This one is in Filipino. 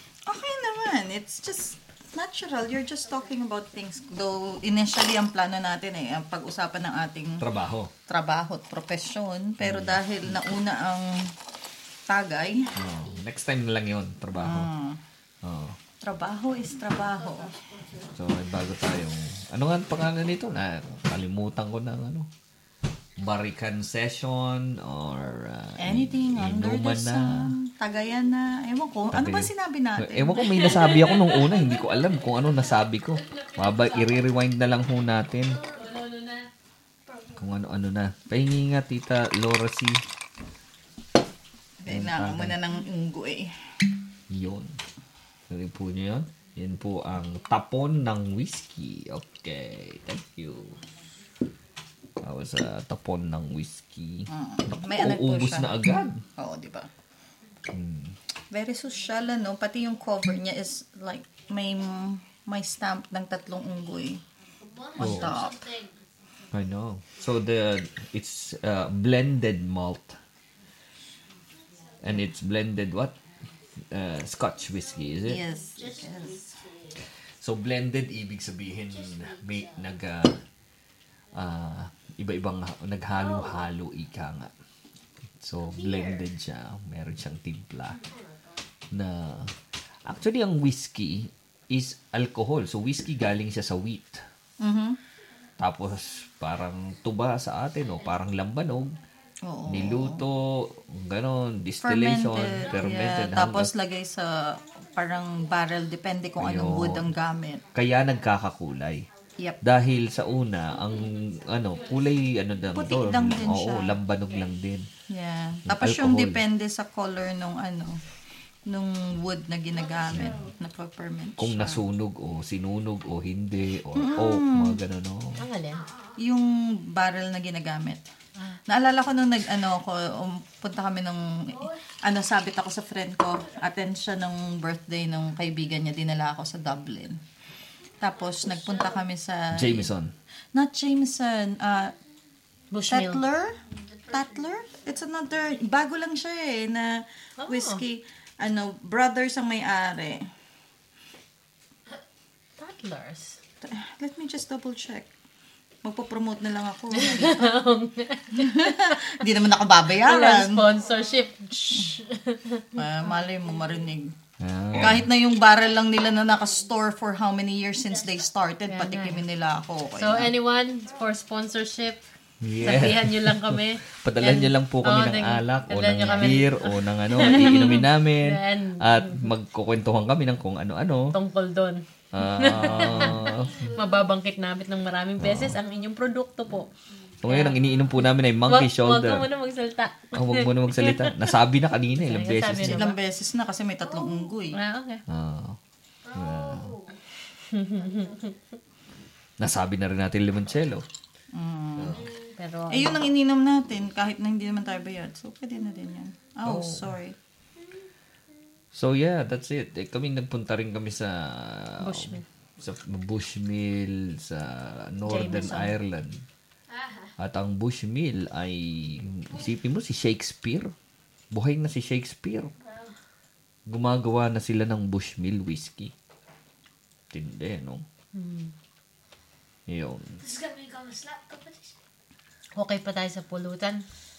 Okay naman. It's just natural. You're just talking about things. Though, initially, ang plano natin eh, ang pag-usapan ng ating Trabaho. trabaho at profesyon. Pero dahil nauna ang tagay, Oh, next time na lang yun, trabaho. ah, Oh. trabaho is trabaho. So, ay, bago tayong... Ano nga ang pangalan nito? Na, kalimutan ko ng ano. Barikan session or... uh, Anything under the inuman na. sun. Tagayan na. Ewan ko. Ano ba sinabi natin? Eh, Ewan ko, may nasabi ako nung una. Hindi ko alam kung ano nasabi ko. Baba, i-rewind na lang ho natin. Kung ano-ano na. Pahingi nga, Tita Laura C. Kailangan mo na ng unggo eh. Yun. Narinig po niyo yun? Yan po ang tapon ng whiskey. Okay, thank you. That was a tapon ng whiskey. Ah, Naku, may alag po uubos siya. na Hmm. agad. Oo, di ba? Very social, ano? Pati yung cover niya is like, may may stamp ng tatlong unggoy. On top. I know. So the it's uh, blended malt. And it's blended what? Uh, Scotch whiskey, is it? Yes, yes. So blended ibig sabihin may nag ah, iba-ibang Oh. naghalo-halo ika nga. So blended siya, meron siyang timpla na actually ang whiskey is alcohol. So whiskey galing siya sa wheat. Mhm. Tapos parang tuba sa atin o parang lambanog. Oo. Niluto, ganon, distillation, fermented. yeah. Tapos lagay sa parang barrel, depende kung anong Ayun. wood ang gamit. kaya nagkakakulay. Yep. Dahil sa una, ang ano, kulay ano lang Puti to, lang din Oo, siya. lambanog lang din. Yeah. Yung Tapos yung alcohol. depende sa color nung ano, nung wood na ginagamit na peppermint. Kung siya. nasunog o sinunog o hindi o oak, mga ganun o. Ang alin? yung barrel na ginagamit. Naalala ko nung nag ano ako, um, punta kami ng ano sabit ako sa friend ko, attend siya ng birthday ng kaibigan niya, dinala ako sa Dublin. Tapos nagpunta kami sa Jameson. Not Jameson, uh, Bushmilk. Tatler? Tatler? It's another, bago lang siya eh, na whiskey. Ano, brothers ang may-ari. Tatlers. Eh, Let me just double check. Magpo-promote na lang ako. Hindi naman ako Walang babayaran. sponsorship. Shh. Ah, malay mo, marinig. Ah, Kahit na yung barrel lang nila na naka-store for how many years since they started, patikimin nila ako. so, anyone for sponsorship, yeah. sabihan nyo lang kami. Padalhan And- niyo lang po kami ng Oo, nag- alak o padalhan ng nyo kami beer o ng ano, iinumin namin Then, at magkukwentuhan kami ng kung ano-ano. Tungkol doon. Ah, Mababangkit namin ng maraming beses ang inyong produkto po. so ngayon, ang iniinom po namin ay monkey Huwag shoulder. ka muna magsalta. Ah, Huwag mo na magsalita. Nasabi na kanina, ilang Ayun, beses sabi na. na. Ilang beses na kasi may tatlong unggoy. Ah, okay. Ah. Ah. Nasabi na rin natin limoncello. Pero, Mm. Eh, yun ang ininom natin kahit na hindi naman tayo bayad. So, pwede na din yan. Oh, sorry. So yeah, that's it. Eh, kami nagpunta rin kami sa Bushmill. sa Bushmill sa Northern Jameson. Ireland. At ang Bushmill ay isipin mo si Shakespeare. Buhay na si Shakespeare. Gumagawa na sila ng Bushmill whiskey. Tindi, no? Yun. This is gonna become a slap competition. okay pa tayo sa pulutan.